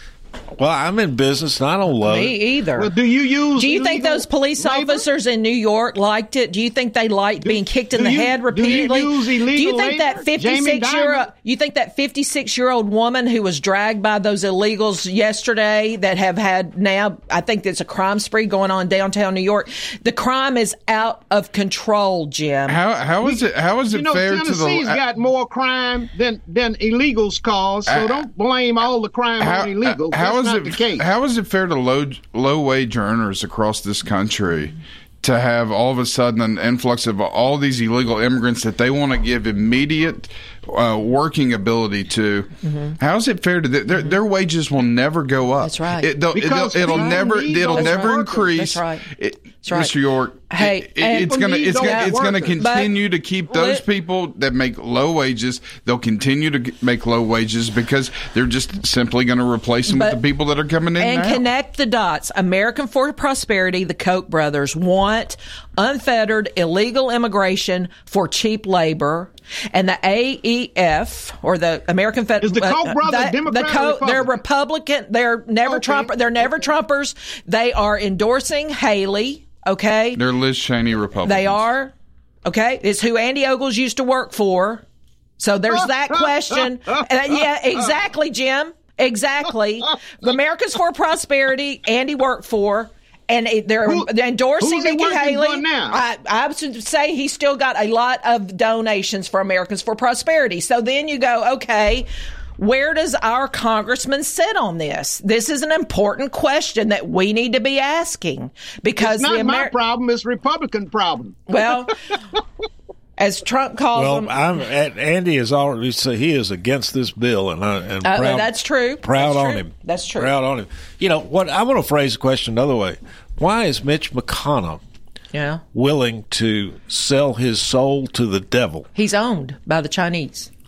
Well, I'm in business and I don't love Me it. either. Well, do you use? Do you think those police labor? officers in New York liked it? Do you think they liked being kicked in the you- head do you repeatedly? use illegal do you think that labor? Jamie 56 year Dimon? you think that 56 year old woman who was dragged by those illegals yesterday that have had now I think there's a crime spree going on downtown New York. The crime is out of control, Jim. How how is it how is it You know, fair to Tennessee's the got more crime than than illegals cause. So Uh, don't blame all the crime how, on illegals. How is it how is it fair to low low wage earners across this country to have all of a sudden an influx of all these illegal immigrants that they want to give immediate uh, working ability to? How is it fair to th- their their wages will never go up? That's right. It, they'll- Because it'll, it'll people never it'll those never workers. increase. That's right. It- That's right. Mr. York. Hey, it- it's gonna it's gonna it's gonna those workers. continue to keep those Let- people that make low wages. They'll continue to make low wages because they're just simply going to replace them But- with the people that are coming in and now. connect the dots. American for Prosperity, the Koch brothers want unfettered illegal immigration for cheap labor. And the AEF or the American Fed Is the Koch brothers the- Democrat the or Koch- They're Republican? Republican. They're never Okay. Trump. They're never Okay. Trumpers. They are endorsing Haley. Okay, they're Liz Cheney Republicans. they are. Okay, it's who Andy Ogles used to work for. So there's that question. Uh, yeah, exactly, Jim. Exactly. Americans for Prosperity, Andy worked for. And they're, Who- endorsing who's Nikki Haley. for now? I, I would say he's still got a lot of donations for Americans for Prosperity. So then you go, okay, Where does our congressman sit on this? This is an important question that we need to be asking because it's not the my problem; it's Republican problem. well, as Trump calls Well, them, I'm, Andy is already so he is against this bill, and I and Uh, proud, that's true. Proud That's on true. him. That's true. Proud on him. You know what? I want to phrase the question another way. Why is Mitch McConnell yeah, willing to sell his soul to the devil? he's owned by the Chinese.